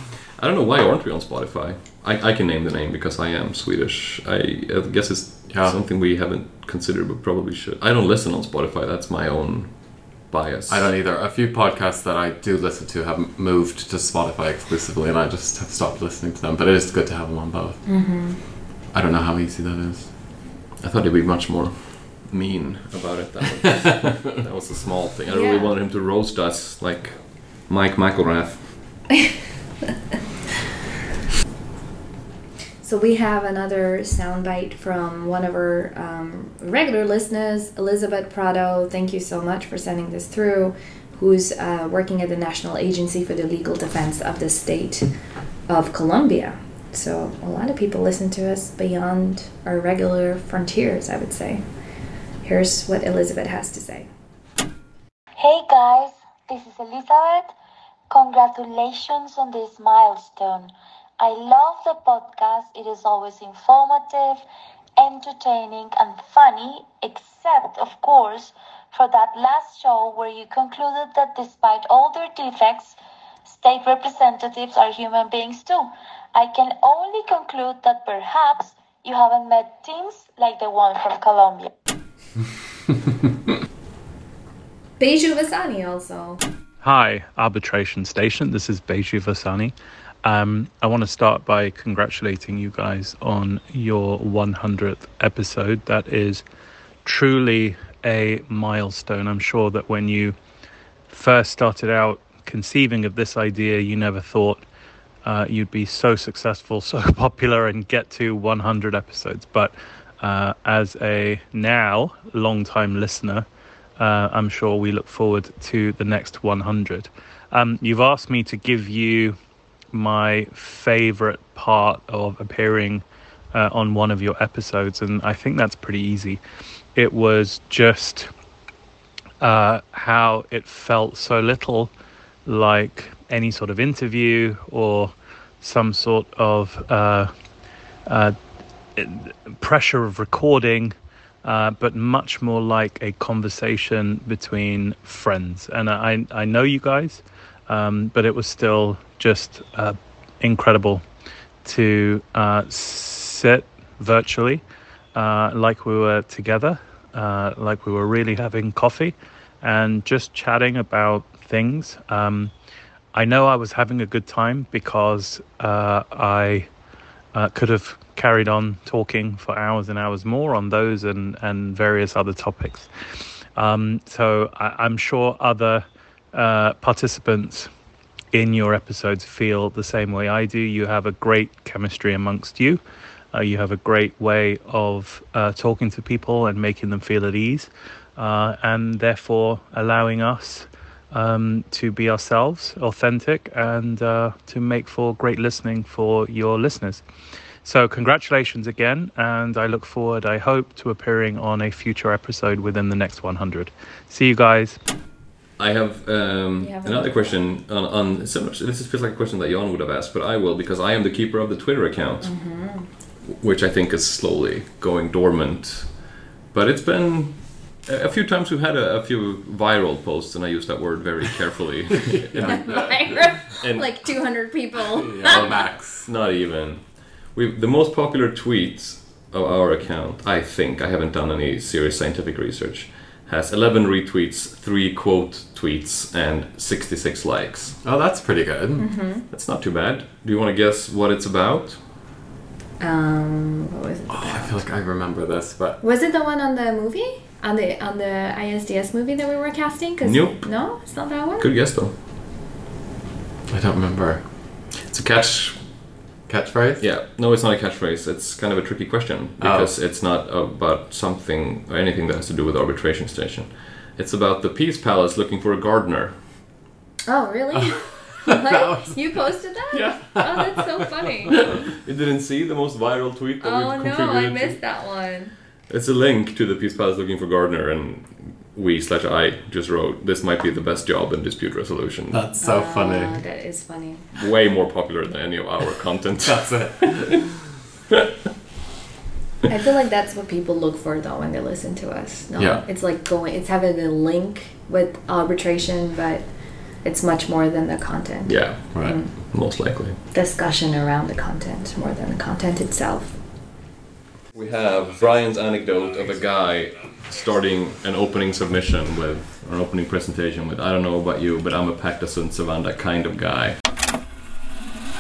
I don't know why aren't we on Spotify. I, I can name the name because I am Swedish. I, I guess it's Yeah. something we haven't considered, but probably should. I don't listen on Spotify. That's my own bias. I don't either. A few podcasts that I do listen to have moved to Spotify exclusively, and I just have stopped listening to them. But it is good to have them on both. Mhm. I don't know how easy that is. I thought it'd be much more mean about it. That was, that was a small thing. I really Yeah. wanted him to roast us like Mike McElrath. So we have another soundbite from one of our um, regular listeners, Elizabeth Prado. Thank you so much for sending this through. Who's uh, working at the National Agency for the Legal Defense of the State of Colombia? So a lot of people listen to us beyond our regular frontiers, I would say. Here's what Elizabeth has to say. Hey guys, this is Elizabeth. Congratulations on this milestone. I love the podcast. It is always informative, entertaining, and funny, except, of course, for that last show where you concluded that despite all their defects, state representatives are human beings too. I can only conclude that perhaps you haven't met teams like the one from Colombia. Beju Vasani also. Hi, Arbitration Station. This is Beju Vasani. Um, I want to start by congratulating you guys on your 100th episode. That is truly a milestone. I'm sure that when you first started out conceiving of this idea, you never thought uh, you'd be so successful, so popular, and get to 100 episodes. But uh, as a now long-time listener, uh, I'm sure we look forward to the next 100. Um, you've asked me to give you my favorite part of appearing uh, on one of your episodes, and I think that's pretty easy. It was just uh, how it felt so little like any sort of interview or some sort of uh, uh, pressure of recording, uh, but much more like a conversation between friends. And I, I know you guys, um, but it was still just uh, incredible to uh, sit virtually uh, like we were together, uh, like we were really having coffee and just chatting about things. Um, I know I was having a good time because uh, I uh, could have carried on talking for hours and hours more on those and, and various other topics. Um, so I, I'm sure other uh, participants in your episodes feel the same way I do. You have a great chemistry amongst you. Uh, you have a great way of uh, talking to people and making them feel at ease, uh, and therefore allowing us um, to be ourselves, authentic, and uh, to make for great listening for your listeners. So, congratulations again, and I look forward, I hope, to appearing on a future episode within the next 100. See you guys. I have um, You have another another. question on, on similar. This is- feels like a question that Jan would have asked, but I will because I am the keeper of the Twitter account, Mm-hmm. which I think is slowly going dormant. But it's been a a few times we've had a, a few viral posts, and I use that word very carefully. And- like 200 people. max. Not even. We the most popular tweet of our account, I think. I haven't done any serious scientific research. Has 11 retweets, three quote tweets, and 66 likes. Oh, that's pretty good. Mhm. That's not too bad. Do you want to guess what it's about? Um, what was it? I feel like I remember this, but Was it the one on the movie? On the on the ISDS movie that we were casting? 'Cause- Nope. No, it's not that one. Good guess though. I don't remember. It's a catch. Catchphrase? Yeah. No, it's not a catchphrase. It's kind of a tricky question because it's not about something or anything that has to do with arbitration station. It's about the Peace Palace looking for a gardener. Oh, really? Like, you posted that? Yeah. Oh, that's so funny. You didn't see the most viral tweet that oh we've no, contributed I to? missed that one. It's a link to the Peace Palace looking for Gardner, and we slash I just wrote, "This might be the best job in dispute resolution." That's so Oh, that is funny. Way more popular than any of our content. That's it. I feel like that's what people look for though when they listen to us. No, Yeah. it's like going, it's having a link with arbitration, but it's much more than the content. Yeah, right. Most likely. Discussion around the content more than the content itself. We have Brian's anecdote of a guy starting an opening submission with or an opening presentation with, I don't know about you, but I'm a Pactasun Savanda kind of guy.